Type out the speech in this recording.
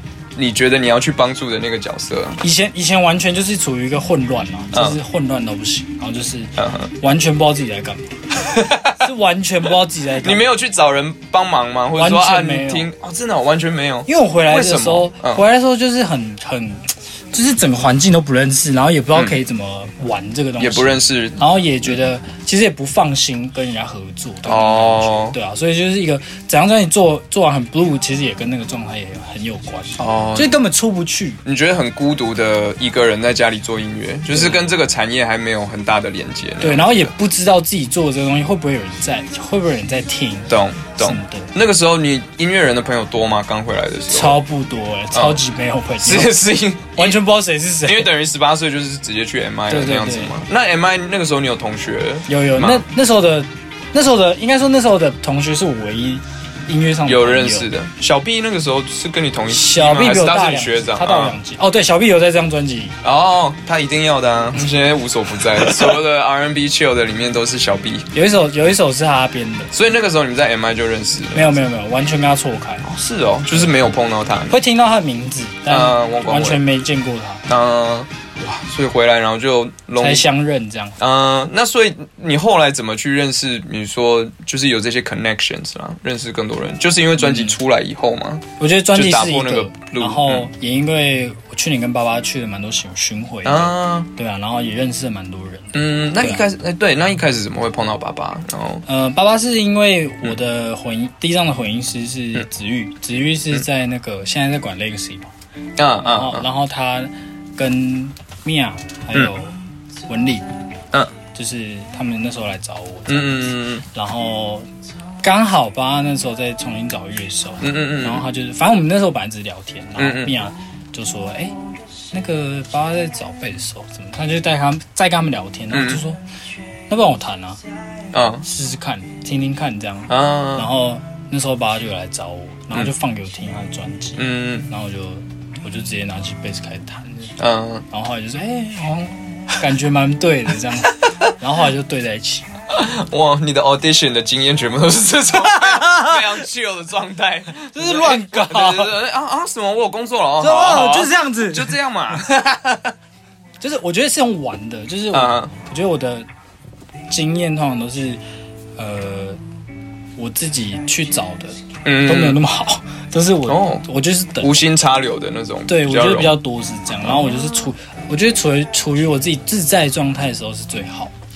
你觉得你要去帮助的那个角色啊。以前以前完全就是处于一个混乱啊，就是混乱都不行，然后就是嗯哼完全不知道自己 在干嘛，是完全不知道自己在干嘛。你没有去找人帮忙吗？或者说完全啊，没你有听哦，真的哦、完全没有。因为我回来的时候为什么，嗯回来的时候就是很很，就是整个环境都不认识，然后也不知道可以怎么玩这个东西，也不认识然后也觉得其实也不放心跟人家合作。哦对啊，所以就是一个整张专辑做做完很 blue，其实也跟那个状态也很有关，哦就是根本出不去。你觉得很孤独的一个人在家里做音乐，就是跟这个产业还没有很大的连接。对，，然后也不知道自己做的这个东西会不会有人在，会不会有人在听。懂什懂么的。那个时候你音乐人的朋友多吗？刚回来的时候，超不多哎、超级没有朋友，嗯是是因完全不知道谁是因为谁。等于十八岁就是直接去 MI 对了那对样子嘛。那 MI 那个时候你有同学有有，吗那那时候的，那时候的，应该说那时候的同学是我唯一音乐上的有朋友认识。的小 B 那个时候是跟你同一期吗小 B 还比是我他大是你两，学长，他大我啊两届。哦，对，小 B 有在这张专辑里，哦，他一定要的啊！现在无所不在， 所有的 R&B chill 的里面都是小 B，有一首有一首是他编的，所以那个时候你们在 MI 就认识了。没有没有没有，完全跟他错开，是哦，就是没有碰到他。会听到他的名字，呃但王冠伟完全没见过他，嗯、哇，所以回来然后就龙才相认这样。嗯、那所以你后来怎么去认识？你说就是有这些 connections 啦，认识更多人，就是因为专辑出来以后嘛。我觉得专辑是就打一破那个个，路嗯然后也因为我去年跟爸爸去了蛮多巡巡回的，啊，对啊，然后也认识了蛮多人。嗯，那一开始，哎、对，那一开始怎么会碰到爸爸？然后，呃，爸爸是因为嗯我的混音、第一张的混音师是子玉，子玉是在那个、现在在管 Legacy 嘛，嗯啊然后、啊啊，然后他跟 Mia 还有文丽，嗯就是他们那时候来找我，嗯嗯然后刚好爸爸那时候在重新找乐手，啊嗯嗯然后嗯他就是，反正我们那时候本来只是聊天，然后嗯嗯 Mia 就说，哎、那个爸爸在找贝斯手，怎么？他就带他们在跟他们聊天，然后就说，要不然我弹啊，嗯，啊试试看，听听看这样。然啊，后那时候爸爸就有来找我，然后就放给我听他的专辑，嗯然后我就我就直接拿起贝斯开始弹，嗯，然后后来就说，哎、好像感觉蛮对的这样， 然后后来就对在一起。哇，你的 audition 的经验全部都是这 种非常 chill 的状态，就是乱搞对对对对啊啊，什么？我有工作了哦，对好啊好啊啊就是这样子，就这 样嘛。就是我觉得是用玩的，就是我、啊我觉得我的经验通常都是呃我自己去找的，嗯都没有那么好，都是我、哦我就是等无心插柳的那种，对，我觉得容嗯比较多是这样。然后我就是处，我觉得处于处于我自己自在状态的时候是最好。